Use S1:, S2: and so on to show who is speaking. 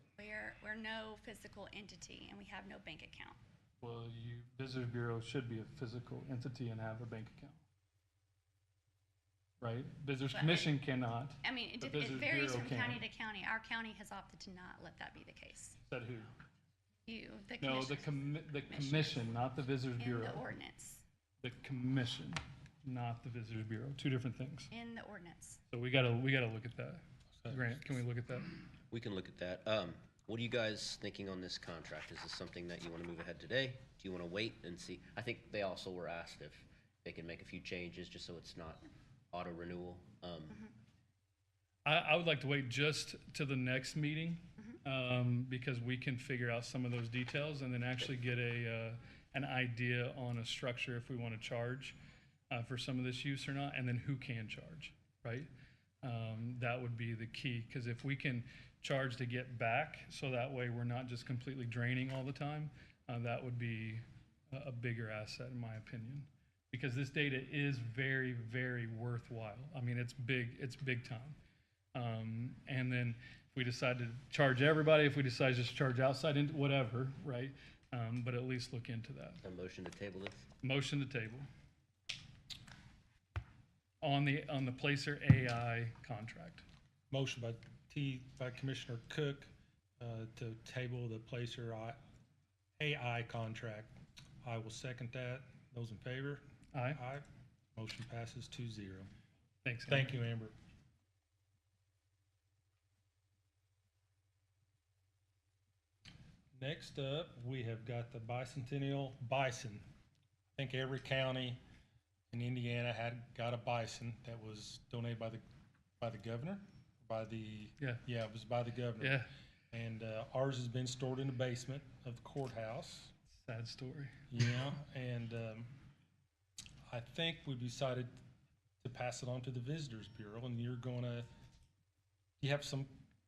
S1: We're, we're no physical entity and we have no bank account.
S2: Well, you, visitor bureau should be a physical entity and have a bank account. Right? Visitors
S1: But I-
S2: commission cannot,
S1: I mean, it,
S2: The
S1: dif- it
S2: visitor
S1: varies
S2: bureau
S1: from county
S2: can.
S1: to county. Our county has opted to not let that be the case.
S2: said who?
S1: You, the
S2: No, the
S1: commissioners
S2: commi, the commission, not the visitors
S1: in
S2: bureau.
S1: the ordinance,
S2: The commission, not the visitors bureau, two different things.
S1: in the ordinance.
S2: So we gotta, we gotta look at that. Grant, can we look at that?
S3: We can look at that. Um, what are you guys thinking on this contract? Is this something that you want to move ahead today? Do you want to wait and see? I think they also were asked if they can make a few changes just so it's not auto renewal. Um,
S2: I, I would like to wait just to the next meeting, um, because we can figure out some of those details and then actually get a, uh, an idea on a structure if we want to charge, uh, for some of this use or not, and then who can charge, right? Um, that would be the key, because if we can charge to get back, so that way we're not just completely draining all the time, uh, that would be a, a bigger asset in my opinion. Because this data is very, very worthwhile. I mean, it's big, it's big time. Um, and then if we decide to charge everybody, if we decide just to charge outside, and whatever, right? Um, but at least look into that.
S3: a motion to table this?
S2: Motion to table. On the, on the Placer AI contract.
S4: Motion by T, by Commissioner Cook, uh, to table the Placer I, AI contract. I will second that. Those in favor?
S2: Aye,
S4: Aye. Motion passes two zero.
S2: thanks. Henry.
S4: Thank you, Amber. Next up, we have got the bicentennial bison. I think every county in Indiana had, got a bison that was donated by the, by the governor, by the,
S2: Yeah.
S4: yeah, it was by the governor.
S2: Yeah,
S4: And uh, ours has been stored in the basement of the courthouse.
S2: sad story.
S4: Yeah, and um, I think we decided to pass it on to the Visitors Bureau, and you're gonna, you have some